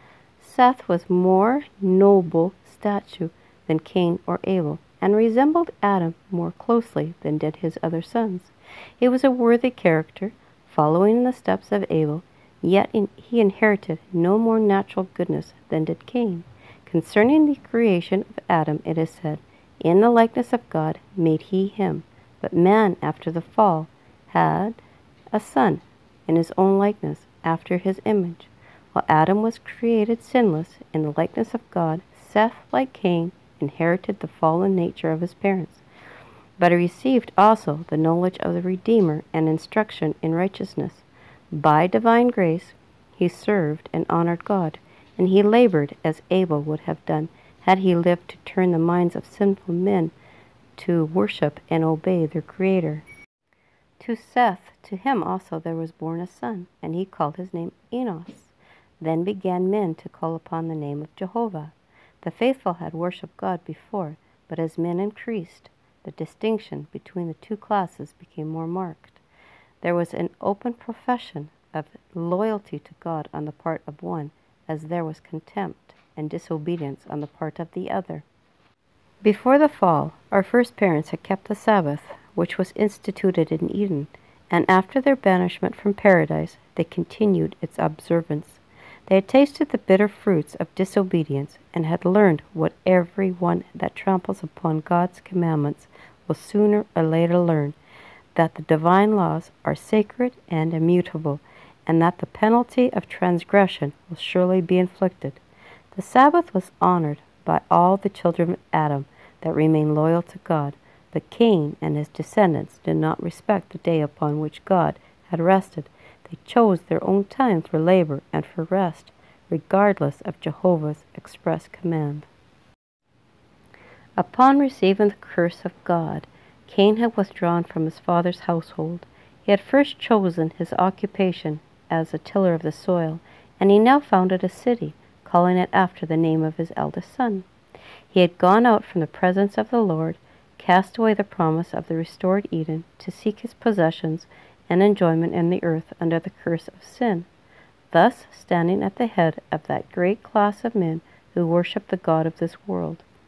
Seth was more noble stature than Cain or Abel, and resembled Adam more closely than did his other sons. He was a worthy character, following in the steps of Abel, yet in, he inherited no more natural goodness than did Cain. Concerning the creation of Adam, it is said, In the likeness of God made he him. But man, after the fall, had a son in his own likeness, after his image. While Adam was created sinless in the likeness of God, Seth, like Cain, inherited the fallen nature of his parents. But he received also the knowledge of the Redeemer and instruction in righteousness. By divine grace, he served and honored God, and he labored as Abel would have done had he lived to turn the minds of sinful men to worship and obey their Creator. To Seth, to him also there was born a son, and he called his name Enos. Then began men to call upon the name of Jehovah. The faithful had worshipped God before, but as men increased, the distinction between the two classes became more marked. There was an open profession of loyalty to God on the part of one, as there was contempt and disobedience on the part of the other. Before the fall, our first parents had kept the Sabbath, which was instituted in Eden, and after their banishment from paradise, they continued its observance. They had tasted the bitter fruits of disobedience and had learned what every one that tramples upon God's commandments will sooner or later learn that the divine laws are sacred and immutable, and that the penalty of transgression will surely be inflicted. The Sabbath was honored by all the children of Adam that remained loyal to God, but Cain and his descendants did not respect the day upon which God had rested they chose their own time for labor and for rest, regardless of Jehovah's express command. Upon receiving the curse of God, Cain had withdrawn from his father's household. He had first chosen his occupation as a tiller of the soil, and he now founded a city, calling it after the name of his eldest son. He had gone out from the presence of the Lord, cast away the promise of the restored Eden, to seek his possessions and enjoyment in the earth under the curse of sin, thus standing at the head of that great class of men who worship the God of this world.